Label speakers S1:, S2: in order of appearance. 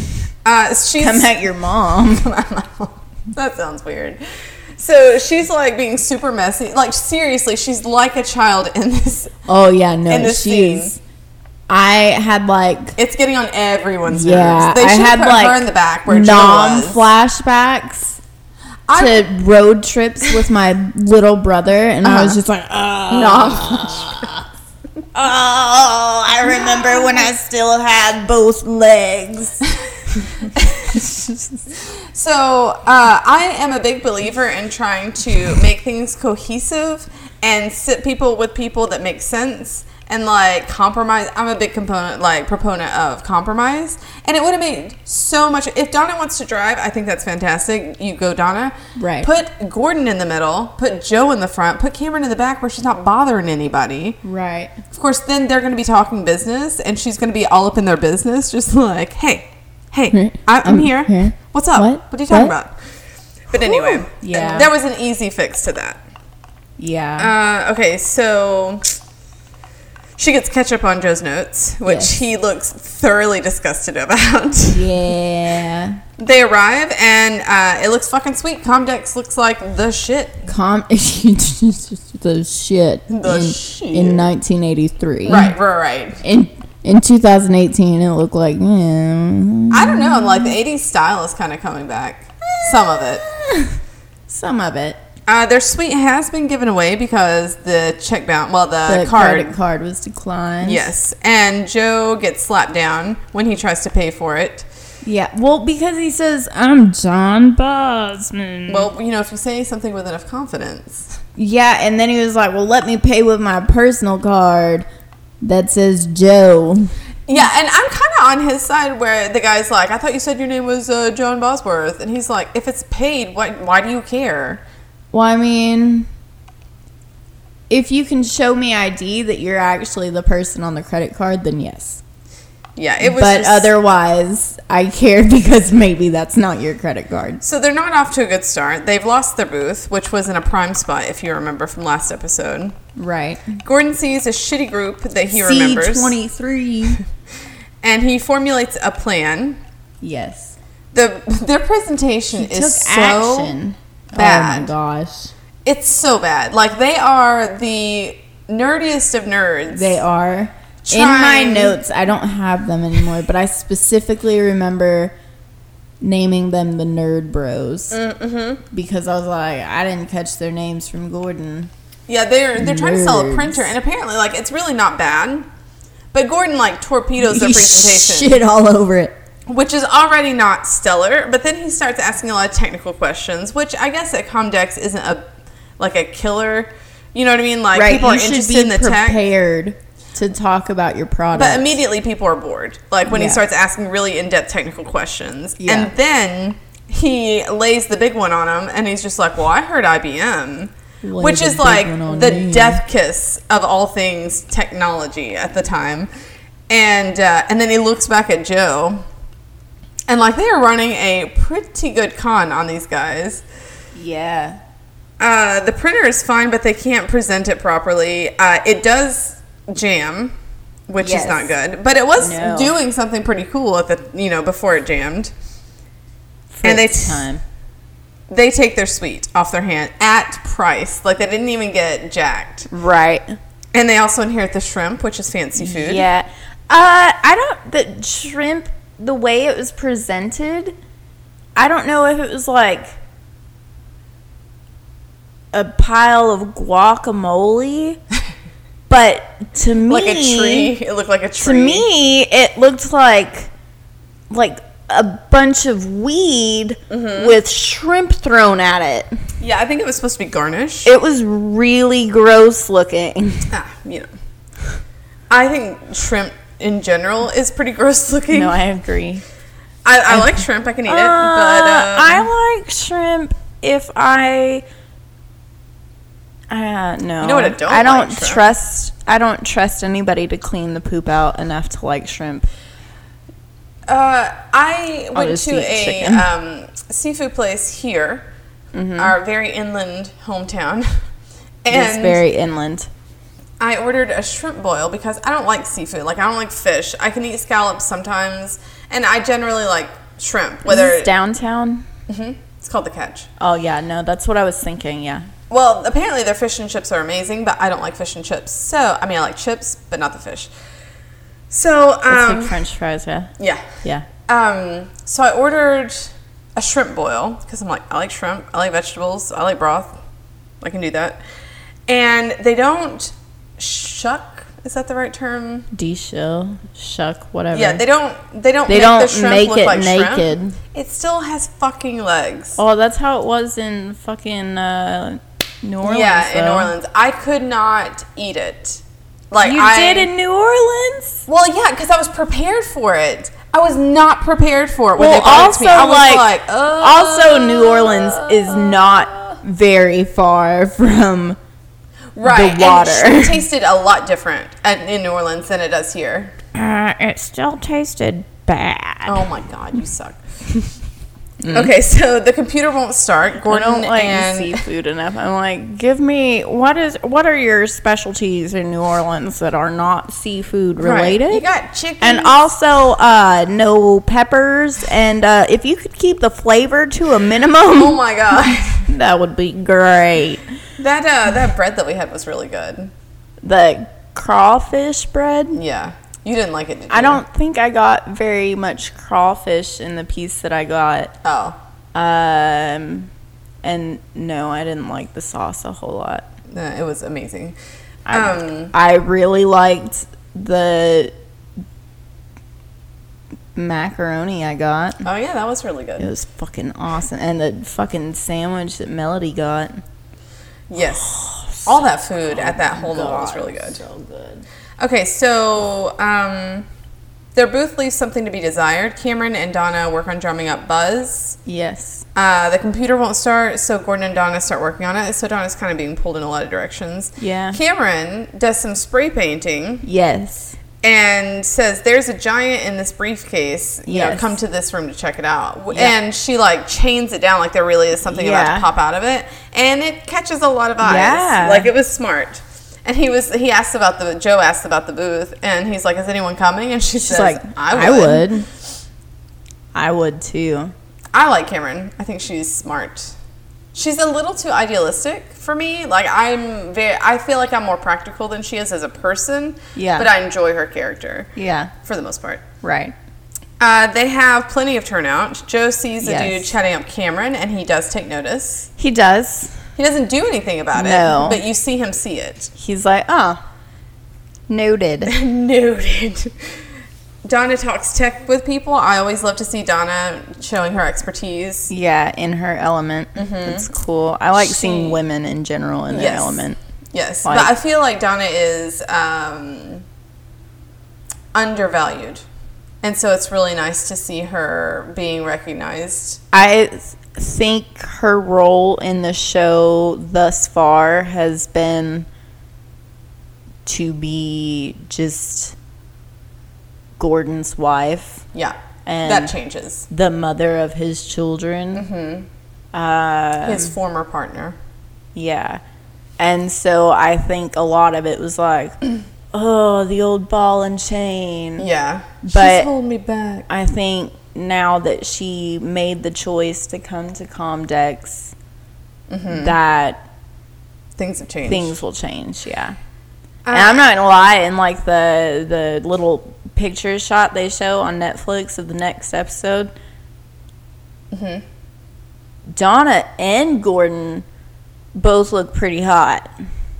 S1: Uh, she's
S2: come at your mom.
S1: that sounds weird. So she's like being super messy. Like seriously, she's like a child in this.
S2: Oh, yeah, no.
S1: In the
S2: she's.
S1: scene.
S2: I had like.
S1: It's getting on everyone's
S2: Yeah,
S1: nerves. They
S2: I
S1: should
S2: had
S1: put
S2: like
S1: her in the back where
S2: non
S1: non
S2: flashbacks
S1: I-
S2: to road trips with my little brother, and I was just like, oh, oh, I remember when I still had both legs.
S1: So uh, I am a big believer in trying to make things cohesive and sit people with people that make sense and like compromise. I'm a big component, like proponent of compromise, and it would have made so much. If Donna wants to drive, I think that's fantastic. You go, Donna.
S2: Right.
S1: Put Gordon in the middle. Put Joe in the front. Put Cameron in the back where she's not bothering anybody.
S2: Right.
S1: Of course, then they're going to be talking business, and she's going to be all up in their business, just like, hey, hey, I, I'm,
S2: I'm
S1: here.
S2: here.
S1: What's up?
S2: What?
S1: What, are you talking
S2: What?"
S1: about? But anyway, uh,
S2: Yeah.
S1: there was an easy fix to that.
S2: Yeah. Um,
S1: Uh, okay, so she gets ketchup on Joe's notes, which
S2: Yes.
S1: he looks thoroughly disgusted about.
S2: yeah.
S1: they arrive, and uh, it looks fucking sweet. Comdex looks like the shit.
S2: Com the shit.
S1: The
S2: in,
S1: shit.
S2: in 1983.
S1: Right, right, right.
S2: In in 2018, it looked like mm,
S1: I don't know, like the 80s style is kind of coming back. Some of it.
S2: some of it.
S1: Uh, their suite has been given away because the check bound, well, the,
S2: The
S1: card.
S2: credit card was declined.
S1: Yes, and Joe gets slapped down when he tries to pay for it.
S2: Yeah. Well, because he says I'm John Bosman.
S1: Well, you know, if you say something with enough confidence,
S2: Yeah, and then he was like, "Well, let me pay with my personal card that says Joe."
S1: yeah. And I'm kind of on his side where the guy's like, "I thought you said your name was uh, John Bosworth," and he's like, "If it's paid, why, why do you care?"
S2: Well, I mean, if you can show me ID that you're actually the person on the credit card, then yes.
S1: Yeah, it was.
S2: But
S1: just-
S2: otherwise, I care because maybe that's not your credit card.
S1: So they're not off to a good start. They've lost their booth, which was in a prime spot, if you remember from last episode.
S2: Right.
S1: Gordon sees a shitty group that he remembers,
S2: C23.
S1: and he formulates a plan
S2: yes.
S1: the their presentation
S2: Took
S1: is so
S2: action. Oh my
S1: bad.
S2: gosh.
S1: it's so bad. Like they are the nerdiest of nerds.
S2: They are. In my
S1: Trying.
S2: notes, I don't have them anymore, but I specifically remember naming them the Nerd Bros
S1: Mm-hmm.
S2: because I was like, I didn't catch their names from Gordon.
S1: yeah, they're they're trying to sell a
S2: Nerds.
S1: printer, and apparently, like it's really not bad. But Gordon like torpedoes their
S2: He
S1: presentation,
S2: Shit all over it.
S1: which is already not stellar. But then he starts asking a lot of technical questions, which I guess at Comdex isn't a like a killer. You know what I mean? Like
S2: Right,
S1: people are
S2: you should
S1: interested
S2: be
S1: in the tech.
S2: prepared to talk about your product.
S1: But immediately people are bored. Like when he
S2: Yeah.
S1: starts asking really in-depth technical questions.
S2: Yeah.
S1: And then he lays the big one on him and he's just like, "Well, I heard IBM."
S2: Lay
S1: Which
S2: the
S1: is
S2: big
S1: like
S2: one on
S1: the
S2: me.
S1: death kiss of all things technology at the time. And uh, and then he looks back at Joe. And like they are running a pretty good con on these guys. um,
S2: yeah.
S1: Uh, the printer is fine, but they can't present it properly. Uh, it does jam, which
S2: Yes.
S1: is not good. But it was
S2: No.
S1: doing something pretty cool at the you know before it jammed.
S2: For
S1: And they
S2: its
S1: t-
S2: time.
S1: They take their sweet off their hand at price, like they didn't even get jacked.
S2: Right.
S1: And they also inherit the shrimp, which is fancy food.
S2: Yeah. Uh, I don't. The shrimp, the way it was presented, I don't know if it was like a pile of guacamole, but to me,
S1: like a tree. It looked like a
S2: To
S1: tree.
S2: me, it looked like like a bunch of weed
S1: Mm-hmm.
S2: with shrimp thrown at it.
S1: yeah, I think it was supposed to be garnish.
S2: It was really gross looking.
S1: ah, you know, I think shrimp in general is pretty gross looking.
S2: No,
S1: I,
S2: I agree.
S1: I, like shrimp. I can eat it, but
S2: Uh,
S1: um,
S2: I like shrimp if I. Uh, no.
S1: You know what I don't
S2: I
S1: like,
S2: don't
S1: shrimp?
S2: trust. I don't trust anybody to clean the poop out enough to like shrimp.
S1: Uh, I went
S2: just
S1: to
S2: eat
S1: a
S2: chicken. Mm-hmm.
S1: um, seafood place here, our very inland hometown,
S2: It's
S1: and
S2: very inland.
S1: I ordered a shrimp boil because I don't like seafood. Like I don't like fish. I can eat scallops sometimes, and I generally like shrimp. Whether
S2: Is this downtown?
S1: Mhm. it's called the catch.
S2: Oh yeah, no, that's what I was thinking. Yeah,
S1: Well, apparently their fish and chips are amazing, but I don't like fish and chips. So I mean, I like chips, but not the fish. So
S2: it's
S1: um,
S2: like French fries. Yeah,
S1: yeah,
S2: yeah.
S1: Um, so I ordered a shrimp boil because I'm like, I like shrimp, I like vegetables, I like broth. I can do that. And they don't shuck. Is that the right term?
S2: D shell, shuck, whatever.
S1: Yeah, they don't. They don't.
S2: They
S1: make the
S2: don't
S1: shrimp
S2: make
S1: look
S2: it
S1: like
S2: naked.
S1: Shrimp. It still has fucking legs.
S2: oh, that's how it was in fucking uh, New Orleans.
S1: yeah, in New
S2: though.
S1: Orleans, I could not eat it. Like
S2: You
S1: I,
S2: did in New Orleans?
S1: Well, yeah, because I was prepared for it. I was not prepared for it. When
S2: Well,
S1: they brought it to
S2: also
S1: me. I was
S2: like,
S1: like uh,
S2: also New Orleans is not very far from
S1: right, and
S2: water.
S1: it tasted a lot different at, in New Orleans than it does here.
S2: Uh, it still tasted bad.
S1: Oh my god, you suck.
S2: Mm.
S1: Okay, so the computer won't start.
S2: I
S1: Gordon
S2: don't like
S1: and
S2: seafood enough. I'm like, give me what is what are your specialties in New Orleans that are not seafood
S1: Right,
S2: related?
S1: You got chicken
S2: and also uh, no peppers. And uh, if you could keep the flavor to a
S1: Oh
S2: minimum,
S1: my god,
S2: that would be great.
S1: that uh, that bread that we had was really good.
S2: The crawfish bread.
S1: Yeah, you didn't like it. Did you?
S2: I don't think I got very much crawfish in the piece that I got.
S1: Oh,
S2: Um, and no, I didn't like the sauce a whole lot.
S1: no, uh, it was amazing.
S2: I-
S1: Um,
S2: I really liked the macaroni I got.
S1: oh yeah, that was really
S2: It
S1: good.
S2: was fucking awesome. And the fucking sandwich that Melody got.
S1: Yes, all that food at that whole meal was really good.
S2: Oh So good.
S1: Okay, so um, their booth leaves something to be desired. Cameron and Donna work on drumming up buzz.
S2: Yes.
S1: Uh, the computer won't start, so Gordon and Donna start working on it. So Donna's kind of being pulled in a lot of directions.
S2: Yeah.
S1: Cameron does some spray painting
S2: Yes.
S1: and says, "There's a giant in this briefcase. You know,
S2: Yes.
S1: come to this room to check it out." W-
S2: Yeah.
S1: And she like chains it down like there really is something about
S2: Yeah.
S1: to pop out of it, and it catches a lot of eyes.
S2: Yeah.
S1: Like it was smart. And he was he asked about the Joe asked about the booth, and he's like, "Is anyone coming?" And she
S2: She's
S1: says,
S2: like,
S1: I would.
S2: I would. I would too.
S1: I like Cameron. I think she's smart. She's a little too idealistic for me. Like I'm very I feel like I'm more practical than she is as a person.
S2: Yeah.
S1: But I enjoy her character
S2: Yeah.
S1: for the most part.
S2: Right.
S1: Uh, they have plenty of turnout. Joe sees a
S2: Yes.
S1: dude chatting up Cameron and he does take notice.
S2: He does.
S1: He doesn't do anything about
S2: No.
S1: it, but you see him see it.
S2: He's like, oh, noted.
S1: Noted. Donna talks tech with people. I always love to see Donna showing her expertise.
S2: Yeah, in her element. It's cool. I like
S1: Mm-hmm. She-
S2: seeing women in general in their
S1: Yes.
S2: element.
S1: Yes,
S2: Like-
S1: but I feel like Donna is um, undervalued, and so it's really nice to see her being recognized.
S2: I think her role in the show thus far has been to be just Gordon's wife,
S1: Yeah,
S2: And-
S1: that changes
S2: the mother of his children.
S1: Mm-hmm.
S2: Uh,
S1: his former partner.
S2: yeah. And so I think a lot of it was like, oh, the old ball and chain.
S1: Yeah,
S2: But-
S1: hold me back.
S2: I think now that she made the choice to come to Comdex, that
S1: Things have changed.
S2: things will change. Yeah, and I'm not gonna lie. In like the the little picture shot they show on Netflix of the next episode, Donna and Gordon both look pretty hot.